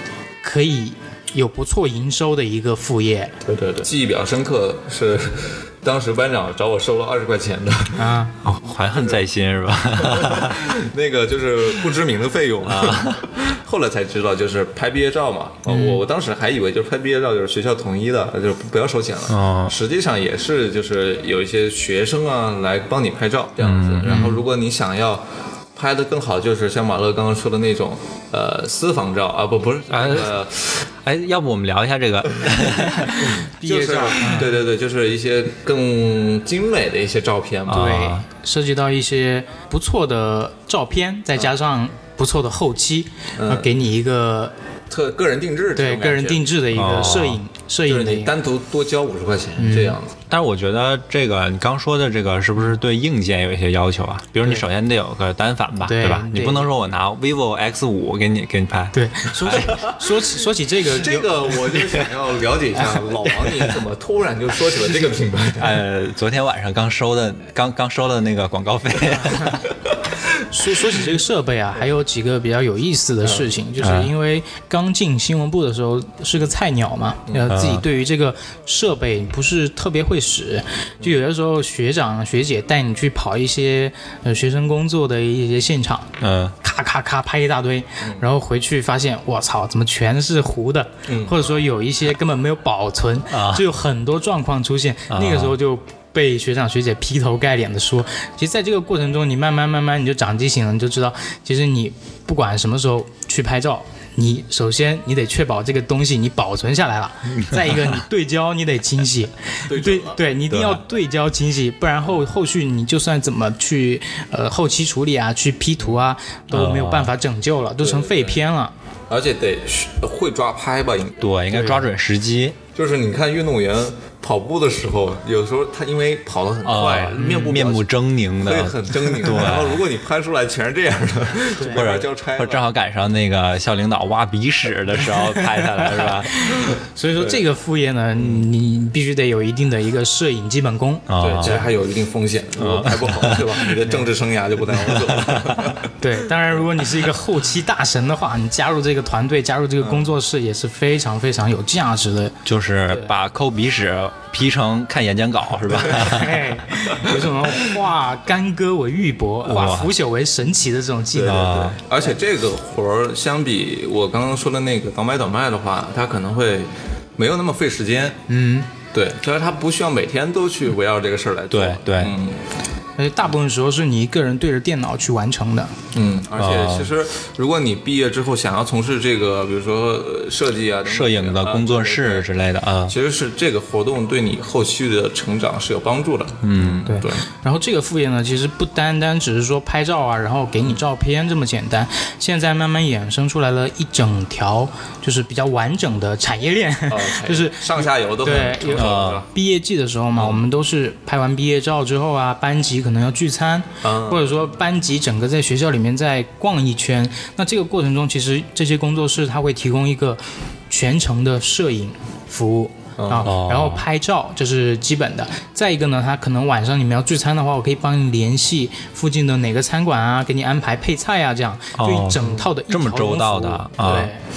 可以有不错营收的一个副业对对对， 记忆比较深刻是当时班长找我收了二十块钱的啊。哦，怀恨在心是吧？ 那个就是不知名的费用啊，后来才知道就是拍毕业照嘛，嗯呃我我当时还以为就是拍毕业照就是学校统一的，就是不要收钱了。哦实际上也是就是有一些学生啊来帮你拍照这样子，嗯然后如果你想要。拍的更好，就是像马乐刚刚说的那种，呃，私房照啊，不不是，啊呃，哎，要不我们聊一下这个？ 毕就业是照，嗯对对对，就是一些更精美的一些照片嘛。对啊，涉及到一些不错的照片，再加上不错的后期，呃，给你一个特个人定制这对种感觉，个人定制的一哦个摄影摄就影是的你一个。单独多交五十块钱这样子。但是我觉得这个你刚说的这个是不是对硬件有一些要求啊？比如你对首先得有个单反吧，对吧？对你不能说我拿 vivo X 五给你给你拍，对，说起说起说起这个， 这个我就想要了解一下，老王你怎么突然就说起了这个品牌？呃，昨天晚上刚收的，刚刚收的那个广告费，说说起这个设备啊，还有几个比较有意思的事情，就是因为刚进新闻部的时候是个菜鸟嘛，呃，自己对于这个设备不是特别会使，就有的时候学长学姐带你去跑一些呃学生工作的一些现场，嗯，咔咔咔拍一大堆，然后回去发现，我操，怎么全是糊的？或者说有一些根本没有保存，啊就有很多状况出现。那个时候就被学长学姐劈头盖脸的说。其实，在这个过程中，你慢慢慢慢你就长记性了，你就知道，其实你不管什么时候去拍照。你首先你得确保这个东西你保存下来了，再一个你对焦你得清晰，对对准了对，你一定要对对焦清晰，不然后后续你就算怎么去呃后期处理啊，去 P 图啊，都没有办法拯救了，都成废片了。而且得学会抓拍吧，应对，应该抓准时机，就是你看运动员跑步的时候，有时候他因为跑得很快，啊，面部面表目情狰狞会的，啊很狰狞。然后如果你拍出来全是这样的，就或没法者交差啊或者正了。好赶上那个校领导挖鼻屎的时候拍下来，是吧？所以说这个副业呢，你必须得有一定的一个摄影基本功。啊、 对，其实还有一定风险，如果拍不好，对吧？你的政治生涯就不太好走了。对，当然如果你是一个后期大神的话，你加入这个团队，加入这个工作室也是非常非常有价值的。就是把抠鼻屎 P 成看演讲稿，是吧？嘿， 有种化干戈为玉帛，化腐朽为神奇的这种技能。啊，而且这个活儿相比我刚刚说的那个倒买倒卖的话，它可能会没有那么费时间。嗯，对，所以它不需要每天都去围绕这个事儿来做。 对对，嗯而且大部分时候是你一个人对着电脑去完成的。嗯，而啊且其实如果你毕业之后想要从事这个，比如说呃设计啊、等等摄影的工作室之类的啊啊，，其实是这个活动对你后续的成长是有帮助的。嗯，对对， 然后这个副业呢，其实不单单只是说拍照啊，然后给你照片这么简单，现在慢慢衍生出来了一整条就是比较完整的产业链， 就是上下游都很对成熟有是啊吧毕业季的时候嘛，我们都是拍完毕业照之后啊，班级可能要聚餐，嗯或者说班级整个在学校里面再逛一圈。那这个过程中，其实这些工作室它会提供一个全程的摄影服务。啊哦，然后拍照这是基本的。再一个呢，他可能晚上你们要聚餐的话，我可以帮你联系附近的哪个餐馆啊，给你安排配菜啊，这样就哦一整套的一这么条龙周到的服务啊